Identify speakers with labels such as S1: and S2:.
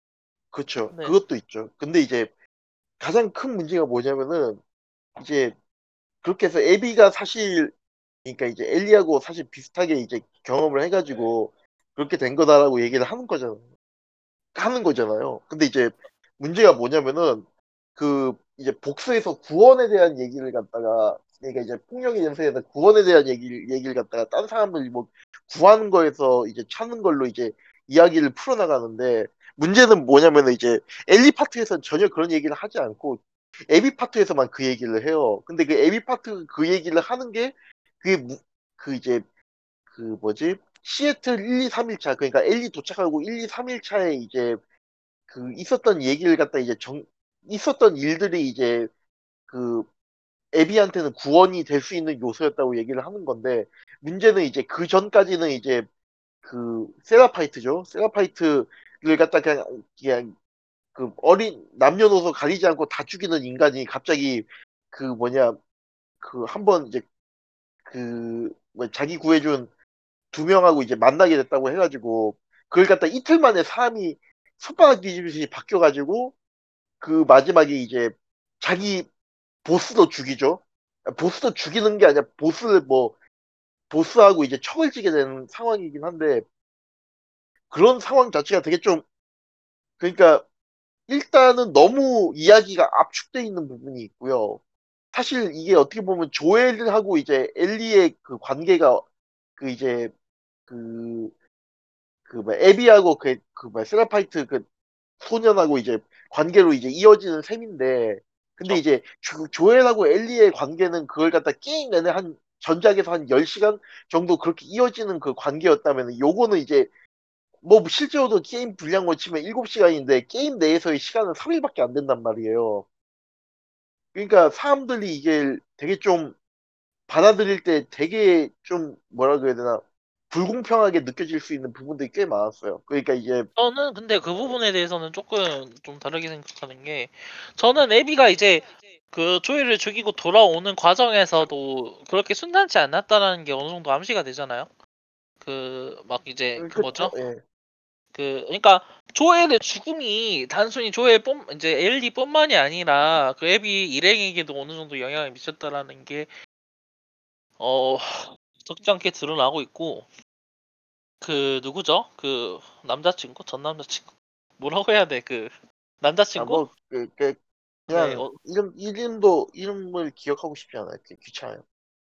S1: 그렇죠.
S2: 네.
S1: 그것도 있죠. 근데 이제 가장 큰 문제가 뭐냐면은 이제 그렇게 해서 에비가 사실 그러니까 이제 엘리하고 사실 비슷하게 이제 경험을 해가지고 그렇게 된 거다라고 얘기를 하는 거잖아요. 하는 거잖아요. 근데 이제 문제가 뭐냐면은 그 이제 복수에서 구원에 대한 얘기를 갖다가 그러니까 이제 폭력의 연쇄에서 구원에 대한 얘기를 얘기를 갖다가 딴 사람을 뭐 구하는 거에서 이제 찾는 걸로 이제 이야기를 풀어나가는데 문제는 뭐냐면은 이제 엘리 파트에서는 전혀 그런 얘기를 하지 않고 에비 파트에서만 그 얘기를 해요. 근데 그 에비 파트 그 얘기를 하는 게 그게 무- 그 이제 그 뭐지 시애틀 1, 2, 3일차 그러니까 엘리 도착하고 1, 2, 3일차에 이제 그 있었던 얘기를 갖다 이제 정 있었던 일들이 이제 그 에비한테는 구원이 될 수 있는 요소였다고 얘기를 하는 건데 문제는 이제 그 전까지는 이제 그 세라파이트죠. 세라파이트를 갖다 그냥 그냥 그 어린 남녀노소 가리지 않고 다 죽이는 인간이 갑자기 그 뭐냐 그 한번 이제 그뭐 자기 구해준 두 명하고 이제 만나게 됐다고 해가지고 그걸 갖다 이틀 만에 사람이 손바닥 뒤집듯이 바뀌어가지고 그 마지막에 이제 자기 보스도 죽이죠. 보스도 죽이는 게 아니라 보스를 뭐 보스하고 이제 척을 지게 되는 상황이긴 한데 그런 상황 자체가 되게 좀 그러니까 일단은 너무 이야기가 압축돼 있는 부분이 있고요. 사실 이게 어떻게 보면 조엘하고 이제 엘리의 그 관계가 그 이제 그 그뭐 에비하고 그 그뭐 세라파이트 그 소년하고 이제 관계로 이제 이어지는 셈인데 근데
S2: 어.
S1: 이제 조, 조엘하고 엘리의 관계는 그걸 갖다 게임 내내 한 전작에서 한 10시간 정도 그렇게 이어지는 그 관계였다면 요거는 이제 뭐 실제로도 게임 분량으로 치면 7시간인데 게임 내에서의 시간은 3일밖에 안 된단 말이에요. 그러니까 사람들이 이게 되게 좀 받아들일 때 되게 좀 뭐라 그래야 되나 불공평하게 느껴질 수 있는 부분들이 꽤 많았어요. 그러니까 이제
S2: 저는 근데 그 부분에 대해서는 조금 좀 다르게 생각하는 게 저는 에비가 이제 그 조이를 죽이고 돌아오는 과정에서도 그렇게 순탄치 않았다라는 게 어느 정도 암시가 되잖아요. 그 막 이제 그 뭐죠?
S1: 예.
S2: 그 그러니까 조엘의 죽음이 단순히 조엘 뿐 이제 엘리뿐만이 아니라 그 에비 일행에게도 어느 정도 영향을 미쳤다라는 게 어, 적지 않게 드러나고 있고 그 누구죠? 그 남자친구 전 남자친구 뭐라고 해야 돼? 그
S1: 아,
S2: 남자친구?
S1: 뭐, 그, 그, 그냥
S2: 네, 어.
S1: 이름 이름도 이름을 기억하고 싶지 않아요. 그 귀찮아요.